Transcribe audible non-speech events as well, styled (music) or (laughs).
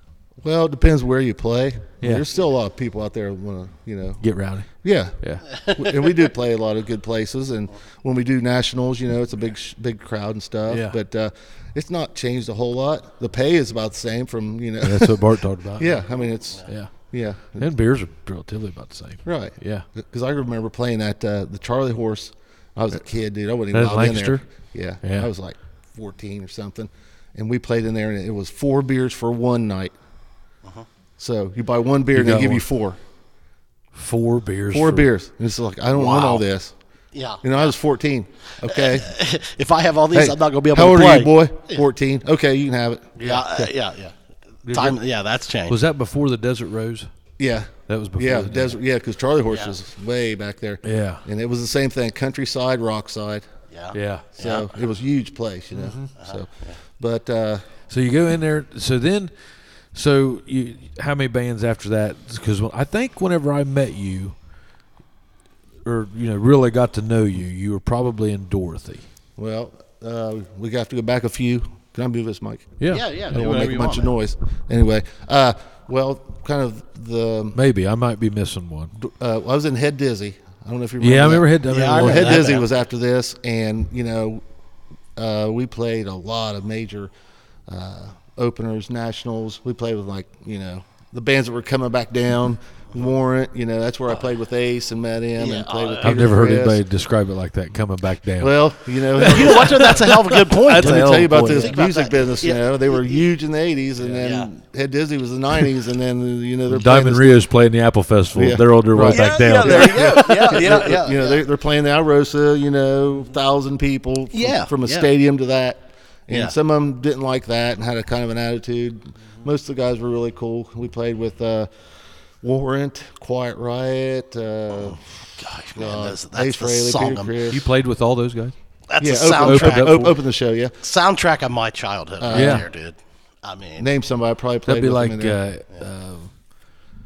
Well, it depends where you play. Yeah. There's still a lot of people out there who want to, you know. get rowdy. Yeah. Yeah, (laughs) and we do play a lot of good places. And when we do nationals, you know, it's a big, sh- big crowd and stuff. Yeah. But uh, it's not changed a whole lot. The pay is about the same from, you know. that's what Bart talked about. (laughs) yeah. I mean, it's, yeah, yeah. and beers are relatively about the same. Right. Yeah, Because I remember playing at uh, the Charlie Horse. I was a kid, dude. I wasn't even That's allowed in there. Lancaster? Yeah. Yeah. I was like 14 or something. And we played in there, and it was four beers for one night. Uh-huh. So you buy one beer, and they got give one. you four. four beers. four for- beers. And it's like I don't want Wow. all this. Yeah. You know, I was 14. Okay. (laughs) If I have all these, Hey, I'm not going to be able how to old play. are you, boy? 14. Okay, you can have it. Yeah. uh, Yeah. Yeah. Time. Yeah. That's changed. Was that before the Desert Rose? Yeah. That was before. yeah, the desert. Yeah, because Charlie Horse Yeah. was way back there. Yeah. And it was the same thing: countryside, rockside. yeah. Mm-hmm. Uh-huh. Yeah. So it was a huge place, you know. So, but uh, So you go in there. So then, so you how many bands after that? Because I think whenever I met you, or you know, really got to know you, you were probably in Dorothy. well, uh, we have to go back a few. Can I move this mic? Yeah, Yeah. Yeah. I do don't want to whatever make you a bunch want, of man. noise. Anyway, uh, well, kind of the. Maybe I might be missing one. Uh, I was in Head Dizzy. I don't know if you remember. Yeah, I that. remember head. Yeah, I I remember Well, remember Head that Dizzy band. was after this, and you know, uh, we played a lot of major uh, openers, nationals. We played with like you know the bands that were coming back down, Warrant. You know, that's where I played with Ace and met him Yeah, and played with. uh, Peter I've never heard Criss. anybody describe it like that. Coming back down. Well, you know. (laughs) You know what? though? That's a hell of a good point. (laughs) Let me hell tell you of a about point. this Think about music that. business. You Yeah. know, they were huge in the '80s, and then Head Dizzy was the '90s, and then you know they're playing Diamond this- Rio's playing the Apple Festival. Yeah. They're on their way Right. back yeah, down. Yeah, (laughs) there you go. Yeah, yeah, yeah. you know, they're, they're playing the Alrosa, you know, thousand people from, Yeah, from a yeah. stadium to that. And Yeah. some of them didn't like that and had a kind of an attitude. Most of the guys were really cool. We played with uh, Warrant, Quiet Riot, uh, Gosh, uh, man, Oh, that's, Ace that's the Frehley, song. Peter of- Criss. You played with all those guys. That's yeah, a open, open, soundtrack. up- op- open the show, yeah. soundtrack of my childhood. right Yeah. there, dude. I mean, Name somebody I probably played That'd be with them like uh, in uh, there.